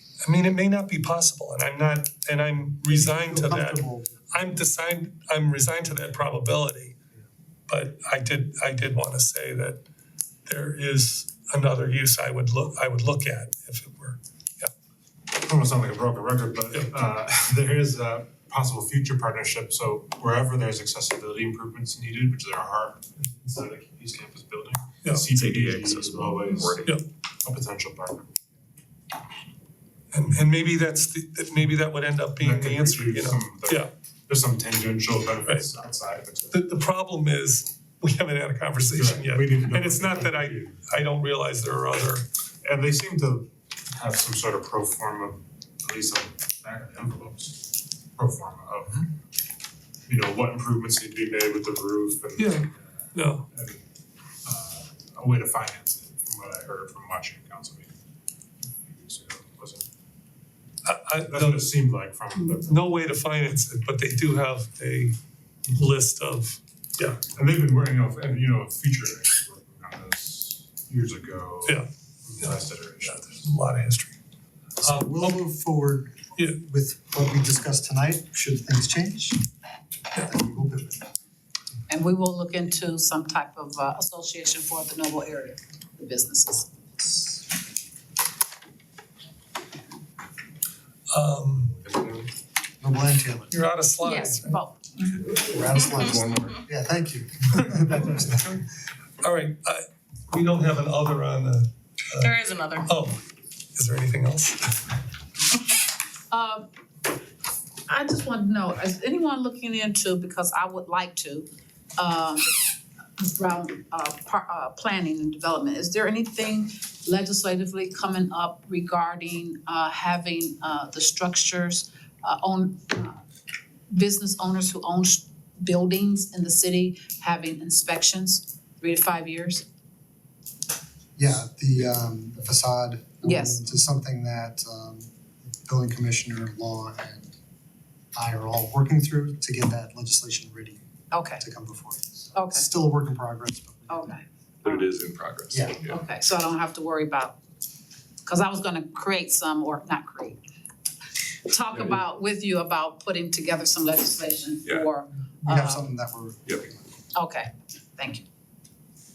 I mean, it may not be possible and I'm not, and I'm resigned to Feel that. comfortable. I'm designed, I'm resigned to that probability. But I did, I did wanna say that there is another use I would look, I would look at if it were. I don't sound like a broken record, but uh there is a possible future partnership, so wherever there's accessibility improvements needed, which there are inside the East Campus building. Yeah. CTE is always Yeah. a potential partner. And and maybe that's the, that maybe that would end up being That the could answer, you reduce know? some of the- Yeah. There's some tangential benefits outside of it. The the problem is, we haven't had a conversation Right, yet. we need to know And it's what not that I do. I don't realize there are other, And they seem to have some sort of pro forma, at least on the back of the envelopes, pro forma of Mm-hmm. you know, what improvements need to be made with the roof and Yeah. no. and, uh, a way to finance it, from what I heard from watching a council meeting. a few weeks ago. Wasn't- I, I, That's what no, it seemed like from the, no way to finance it, but they do have a list of, and they've been working off, and you know, Future actually working on this years ago. Yeah. Last iteration. yeah, there's a lot of history. Uh, we'll move forward Um, Yeah. with what we discussed tonight, should things change. then we'll do it. And we will look into some type of uh, association for the Noble area, the businesses. Um, Noble and Taylor, you're out of Yes, slides. right? both. we're out of slides. Yeah, thank you. All right, I, we don't have an other on the, There is another. oh, is there anything else? Um, I just want to know, is anyone looking into, because I would like to, um, around, uh, par- uh, planning and development, is there anything legislatively coming up regarding, uh, having, uh, the structures, uh, own, uh, business owners who own sh- buildings in the city having inspections, three to five years? Yeah, the um the facade. Yes. It's something that um building commissioner, law and I are all working through to get that legislation ready Okay, to come before us. It's okay, Still a work in progress, but we- okay. but it is in progress. Yeah. Okay, so I don't have to worry about, cause I was gonna create some, or not create, talk Yeah. about, with you about putting together some legislation Yeah. for, we have Uh, something that we're Yep. working on. okay, thank you.